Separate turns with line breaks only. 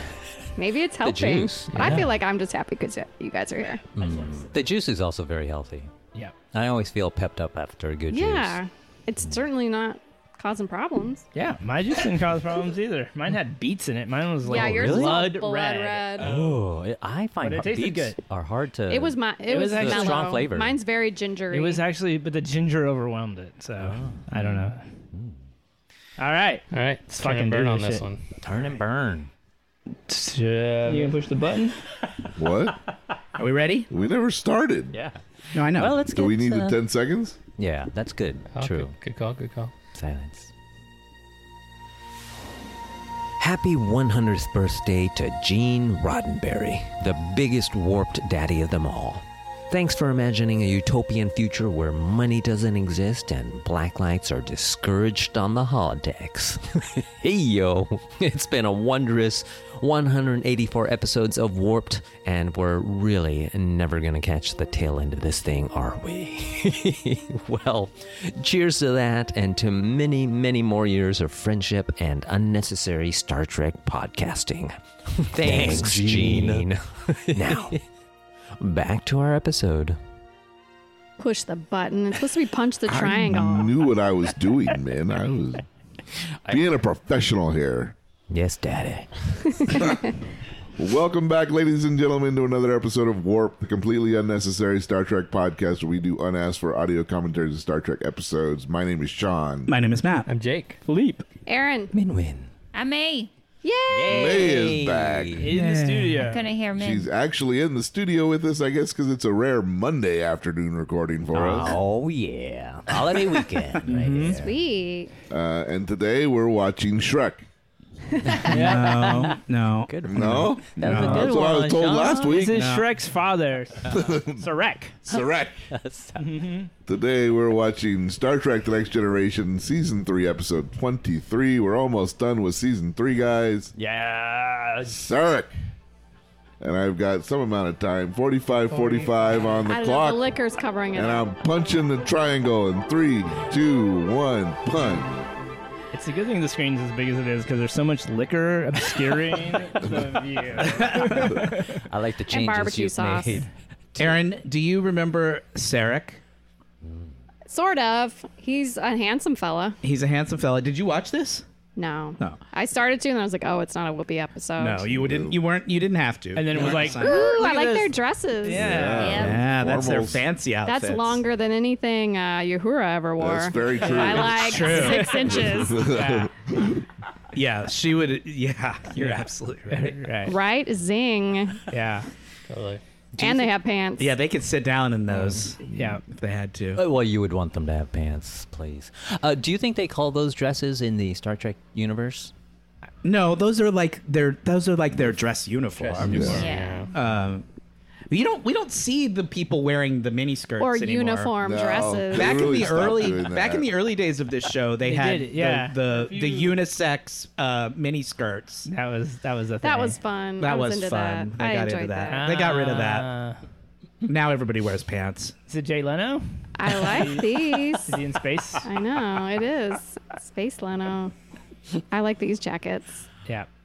Maybe it's helping.
juice,
But I
yeah.
feel like I'm just happy because you guys are here.
The juice is also very healthy.
Yeah.
I always feel pepped up after a good
Yeah.
juice.
It's certainly not causing problems.
Yeah, my juice didn't cause problems either. Mine had beets in it. Mine was like
yeah, yours is all
blood, red.
Oh, it- I find
But it
hard-
tasted
beets
good.
are hard to.
It was my it,
It
was,
was actually-
mellow.
Strong flavor.
Mine's very gingery.
It was actually, but the ginger overwhelmed it. So I don't know. All right.
All right, let's
fucking
fucking
do
burn on
this
this
shit.
one.
turn and burn.
You gonna push the button?
What?
Are we ready?
We never started.
Yeah.
No, I know.
Well, let's
Do
get,
we need
uh,
the 10 seconds?
Yeah, that's good.
Oh,
True.
Good, good call. Good call.
Silence. Happy 100th birthday to Gene Roddenberry, the biggest warped daddy of them all. Thanks for imagining a utopian future where money doesn't exist and blacklights are discouraged on the holodecks. hey yo, it's been a wondrous 184 episodes of Warped, and we're really never gonna catch the tail end of this thing, are we? well, cheers to that and to many, many more years of friendship and unnecessary Star Trek podcasting. Thanks, Gene. now, back to our episode.
push the button. It's supposed to be punch the triangle.
I knew what I was doing, man. I was being a professional here.
Yes, Daddy.
Welcome back, ladies and gentlemen, to another episode of Warp, the completely unnecessary Star Trek podcast where we do unasked for audio commentaries of Star Trek episodes. My name is Sean.
My name is Matt.
I'm Jake.
Leap.
Aaron.
Min win.
I'm A.
Yay!
May is back.
In the studio.
Gonna hear me.
She's actually in the studio with us, I guess, because it's a rare Monday afternoon recording for us.
Oh, yeah. Holiday weekend. right there.
Sweet.
Uh, and today we're watching Shrek.
No, no.
Good one.
No?
That was a good
That's what I was
one,
told
Sean.
last week.
This is Shrek's father. Sarek.
Sarek. Today we're watching Star Trek The Next Generation, Season 3, Episode 23. We're almost done with Season 3, guys.
Yeah.
Sarek. And I've got some amount of time 45 45 on
I don't
the
know. The
clock.
liquor's covering it.
And
up.
I'm punching the triangle in three, two, one, punch.
It's a good thing the screen's as big as it is because there's so much liquor obscuring the view.
I like the changes
barbecue
you've
sauce.
made.
Aaron, do you remember Sarek?
Sort of. He's a handsome fella.
He's a handsome fella. Did you watch this?
No.
No.
I started to, and I was like, oh, it's not a whoopee episode.
No, you didn't. You weren't. You didn't have to.
And then it
You
was
weren't
like,
assigned.
Ooh,
Look
I
at
like their
this.
dresses.
Yeah.
yeah.
yeah, that's their
Formals.
fancy outfits.
That's longer than anything uh, Uhura ever wore.
That's very true.
I like
true.
six inches.
Yeah, she would. Yeah, you're absolutely right.
Right.
Right? Zing.
Yeah.
Totally.
And they have pants.
Yeah, they could sit down in those
Um,
Yeah.
if they had to.
Uh, Well, you would want them to have pants, please. Uh, do you think they call those dresses in the Star Trek universe?
No, those are like their those are like their dress uniform.
Yeah.
Yeah.
Um, you don't we don't see the people wearing the mini skirts
or
anymore.
uniform
No.
dresses.
They
Back
really
in the
stopped
early
doing
back in
that.
the early days of this show, they,
They
had
did, yeah.
the the,
If
the
you-
unisex uh, mini skirts.
That was that was the thing.
That was fun. I
That
was,
was,
into
fun.
That.
They
I
got
enjoyed
into that.
that.
They got rid of that.
Ah.
Uh,
Now everybody wears pants.
is it Jay Leno?
I like these.
Is he in space?
I know it is space Leno. I like these jackets.
yeah.